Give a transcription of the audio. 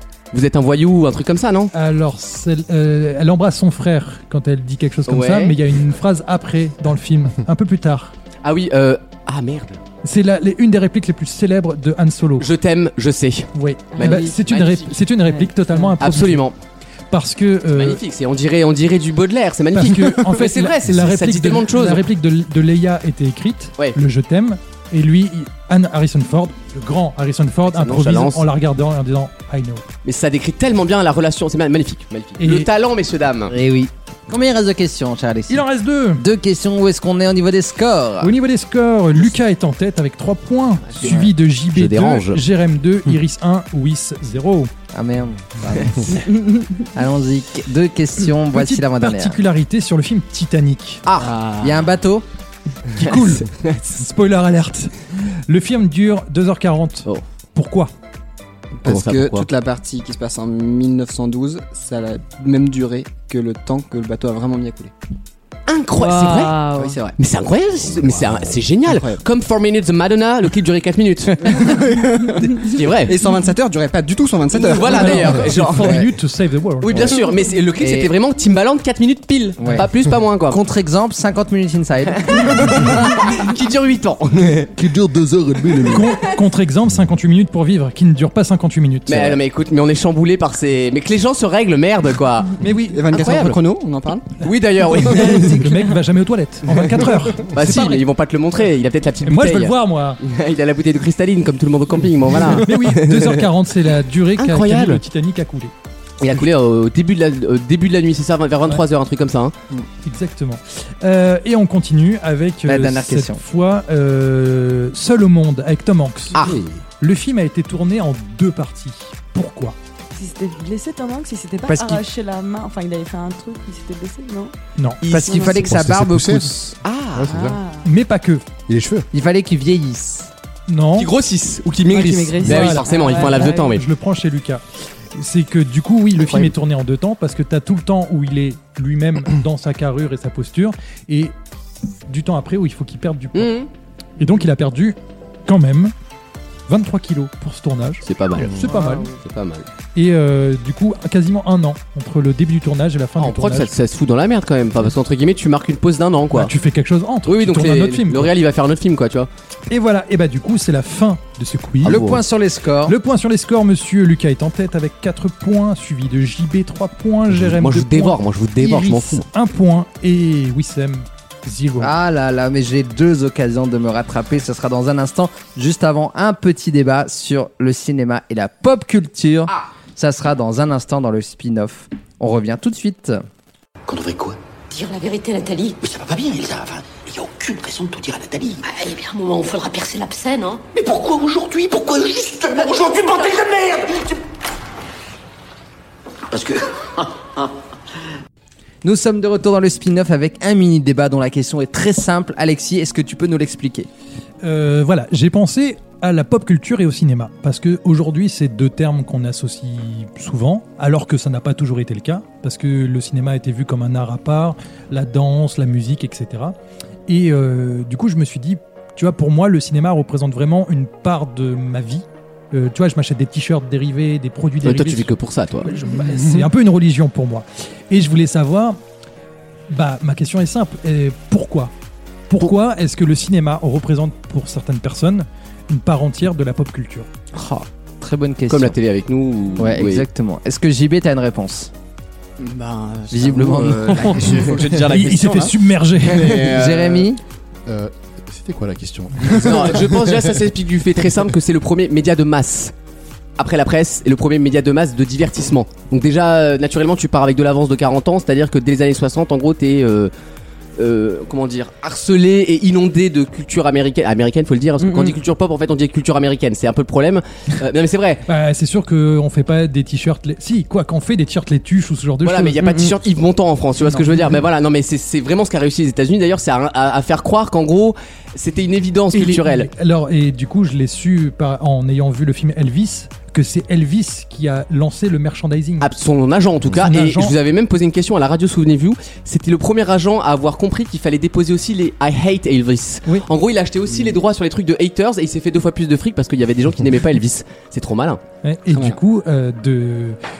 Vous êtes un voyou, un truc comme ça, non Alors, celle- euh, elle embrasse son frère quand elle dit quelque chose comme Ouais. ça, mais il y a une phrase après dans le film, un peu plus tard. Ah oui, euh, ah merde. C'est la- les- une des répliques les plus célèbres de Han Solo. Je t'aime, je sais. Oui. Ah Eh ben, oui. c'est une, ré- Magnifique. c'est une réplique Ouais. totalement improvisée. Absolument. Parce que euh, Magnifique. C'est on dirait, on dirait du Baudelaire. C'est Parce magnifique. que, en Mais fait, c'est la- vrai, c'est- la ça réplique dit tellement de choses. La réplique de, de Leia était écrite, Ouais. le je t'aime, et lui, il- Anne Harrison Ford, le grand Harrison Ford, sa improvise nonchalance. en la regardant et en disant I know. Mais ça décrit tellement bien la relation. C'est ma- magnifique, magnifique. Et- Le talent, messieurs dames. Et Eh oui. Combien il reste de questions, Charles Il en reste deux. Deux questions. Où est-ce qu'on est au niveau des scores Au niveau des scores, Lucas est en tête avec 3 points, je- suivi de je JB2, dérange. Hmm. Jérém 2, Iris 1, Whis 0. Ah merde. Pardon. Allons-y. Qu- Deux questions. Voici Petite l'avant-dernière. particularité sur le film Titanic. Ah. Il y a un bateau. Qui coule Spoiler alerte. Le film dure 2h40. Oh. Pourquoi Comment Parce ça, que pourquoi toute la partie qui se passe en 1912, ça a la même durée que le temps que le bateau a vraiment mis à couler. Incroyable. C'est vrai. Waouh. Oui, c'est vrai. Mais c'est incroyable, c'est- mais c'est un- c'est génial. Incroyable. Comme 4 Minutes the Madonna, le clip durait 4 minutes. Ce qui est vrai. Et 127 heures durait pas du tout 127 heures. Voilà d'ailleurs. C'est genre- 4 minutes to save the world. Oui, bien sûr, mais c'est- le clip Et- c'était vraiment Timbaland 4 minutes pile. Ouais. Pas plus, pas moins quoi. Contre-exemple, 50 minutes inside. qui dure 8 ans. qui dure 2 heures et demie, le Con- Contre-exemple, 58 minutes pour vivre, qui ne dure pas 58 minutes. Mais, euh, mais écoute, mais on est chamboulé par ces. Mais que les gens se règlent, merde quoi. Mais oui, Et 24 heures Incroyable. de chrono, on en parle Oui d'ailleurs, oui. le mec va jamais aux toilettes en 24 heures. bah C'est si, pas vrai. mais ils vont pas te le montrer. Il a peut-être la petite Et moi je bouteille. veux le voir moi. Il a la bouteille de cristalline comme tout le monde au camping, bon voilà. Mais oui, 2h40 c'est la durée qu'a qu'a mis Ah. Incroyable. le Titanic a coulé. Il a coulé au début de la, au début de la nuit, c'est ça, vers 23h, un truc comme ça. hein. Exactement. Euh, et on continue avec euh, La dernière cette question. fois euh, Seul au monde avec Tom Hanks. Ah. Le film a été tourné en deux parties. Pourquoi Euh, Si c'était blessé Tom Hanks, il s'était pas Parce qu'il- arraché la main. Enfin, il avait fait un truc, il s'était blessé, non Non. Parce qu'il fallait que sa barbe pousse. Ah. Ouais, c'est ça. Ah. Mais pas que. Et les cheveux. Il fallait qu'il vieillisse. Non. Qui grossissent ou qui maigrissent. maigrissent. Ouais, qui maigrissent. Bah oui, Voilà. forcément, il faut un laps de temps, oui. Je le prends chez Lucas. C'est que du coup, oui, le film Incroyable. est tourné en deux temps parce que t'as tout le temps où il est lui-même dans sa carrure et sa posture et du temps après où il faut qu'il perde du poids. Mmh. Et donc, il a perdu quand même 23 kilos pour ce tournage. C'est pas mal. C'est pas mal. C'est pas mal. Et euh, du coup, quasiment un an entre le début du tournage et la fin Ah, en du prod, tournage. ça, ça se fout dans la merde quand même. Enfin, parce qu'entre guillemets, tu marques une pause d'un an quoi. Bah, tu fais quelque chose entre. Oui, oui, tu donc tournes les- un autre film. le quoi. réel il va faire un autre film quoi, tu vois. Et voilà. Et bah, du coup, c'est la fin de ce quiz. Le point sur les scores. Ah, Le point sur les scores, monsieur Lucas est en tête avec 4 points, suivi de JB 3 points, Jérém moi je 2 vous dévore, moi je vous dévore, je m'en fous. 1 point et Wissem 0. Ah là là, mais j'ai deux occasions de me rattraper. Ce sera dans un instant, juste avant un petit débat sur le cinéma et la pop culture. Ça sera dans un instant dans le spin-off. On revient tout de suite. Qu'on devrait quoi Dire la vérité, Nathalie. Mais ça va pas bien, Elsa. Enfin, il y a aucune j'ai une raison de tout dire à Nathalie. Eh bien, à un moment, on faudra percer l'abcès, non Mais pourquoi aujourd'hui Pourquoi justement aujourd'hui, bordel de merde Parce que. Nous sommes de retour dans le spin-off avec un mini débat dont la question est très simple. Alexis, est-ce que tu peux nous l'expliquer Euh, voilà, j'ai pensé à la pop culture et au cinéma parce que aujourd'hui c'est deux termes qu'on associe souvent alors que ça n'a pas toujours été le cas parce que le cinéma a été vu comme un art à part, la danse, la musique, etc. Et euh, du coup je me suis dit, tu vois, pour moi le cinéma représente vraiment une part de ma vie. Euh, tu vois, je m'achète des t-shirts dérivés, des produits dérivés. Ouais, Euh, toi, tu vis que pour ça, toi. Ouais, je- bah, c'est un peu une religion pour moi. Et je voulais savoir, bah, ma question est simple. euh, pourquoi Pourquoi est-ce que le cinéma représente pour certaines personnes une part entière de la pop culture Oh, Très bonne question. Comme la télé avec nous. ou- Ouais, oui. exactement. Est-ce que JB, t'as une réponse Ben, Visiblement, j'avoue, euh, la- je- faut que je te dise la Il, il s'est question, fait là. hein. submerger. Mais, euh, Jérémy Euh, C'était quoi la question Non, je pense déjà ça s'explique du fait très simple que c'est le premier média de masse. Après la presse, et le premier média de masse de divertissement. Donc déjà, euh, naturellement, tu pars avec de l'avance de 40 ans, c'est-à-dire que dès les années 60, en gros, t'es... euh, euh, comment dire harcelé et inondé de culture américaine américaine faut le dire hein, parce que quand on dit culture pop en fait on dit culture américaine c'est un peu le problème Euh, non mais c'est vrai Bah, c'est sûr qu'on fait pas des t-shirts. les- Si, quoi, qu'on fait des t-shirts les tuches ou ce genre de voilà choses. mais il y a pas de t-shirt Yves Montand en France tu vois ce que Non. je veux dire mais voilà non mais c'est- c'est vraiment ce qu'a réussi les États-Unis d'ailleurs c'est à, à- à faire croire qu'en gros c'était une évidence Et les- culturelle alors, et du coup, je l'ai su par- en ayant vu le film Elvis, que c'est Elvis qui a lancé le merchandising. Ah, son agent en tout cas. Son et agent. je vous avais même posé une question à la radio, souvenez-vous. C'était le premier agent à avoir compris qu'il fallait déposer aussi les I hate Elvis. Oui. En gros, il a acheté aussi les droits sur les trucs de haters et il s'est fait deux fois plus de fric parce qu'il y avait des gens qui n'aimaient pas Elvis. C'est trop malin. Ouais, et Très du bien. coup, euh, de